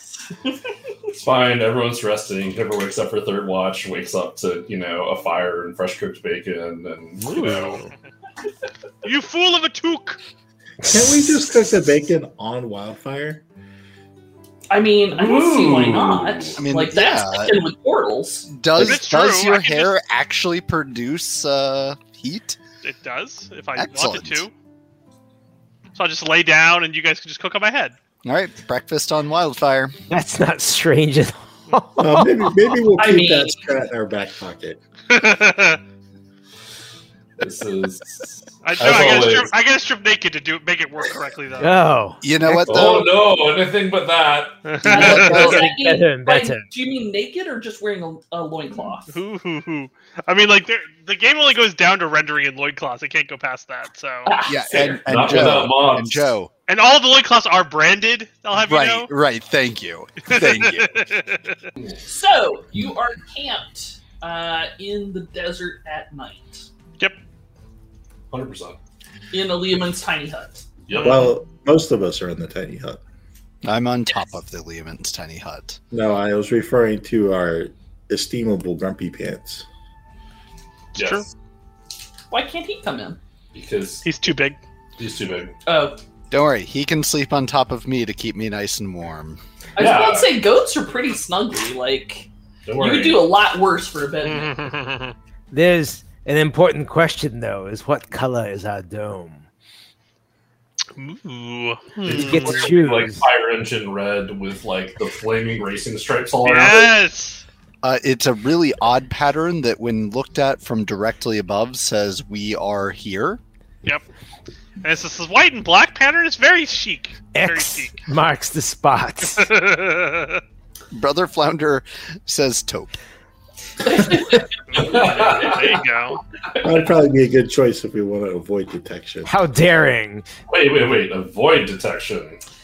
It's fine. Everyone's resting. Everyone except for third watch wakes up to you know a fire and fresh cooked bacon and you know. You fool of a toque. Can't we just cook the bacon on wildfire? I mean, I don't see why Ooh. not. I mean, like that's yeah. thickened with portals. Does It's does true, I your can hair actually produce uh, heat? It does, if I Excellent. wanted to. So I'll just lay down and you guys can just cook on my head. All right, breakfast on wildfire. that's not strange at all. Uh, maybe maybe we'll I keep mean- that strat in our back pocket. I, This is. no, I, gotta always. strip, I gotta strip naked to do make it work correctly though. Oh, You know what Oh though? no! Anything but that. Yeah, Does well- that mean- better and Ryan, better. do you mean naked or just wearing a, a loincloth? Hoo, hoo, hoo. I mean, like there- the game only goes down to rendering in loincloths. It can't go past that. So, Ah, Yeah, fair. and, and Not without Joe. mods. And Joe. and all the loincloths are branded. I'll have Right, you know. right. Thank you. Thank you. So you are camped uh, in the desert at night Hundred percent. in a Lehman's tiny hut. Yep. Well, most of us are in the tiny hut. I'm on top of the Lehman's tiny hut. No, I was referring to our estimable grumpy pants. yes. true. Why can't he come in? Because He's too big. he's too big. Oh, Don't worry, he can sleep on top of me to keep me nice and warm. I was Yeah. about to say goats are pretty snuggly. Like Don't you worry. could do a lot worse for a bed. Mm-hmm. nap. That's There's an important question though: is what color is our dome? You get Hmm. to like choose. fire engine red with like the flaming racing stripes all around. Yes. Uh, it's a really odd pattern that, when looked at from directly above, says we are here. And it's this white and black pattern. It's very chic. Very X chic. marks the spot. Brother Flounder says taupe. there you go. That would probably be a good choice if we want to avoid detection. How daring! Wait, wait, wait! Avoid detection.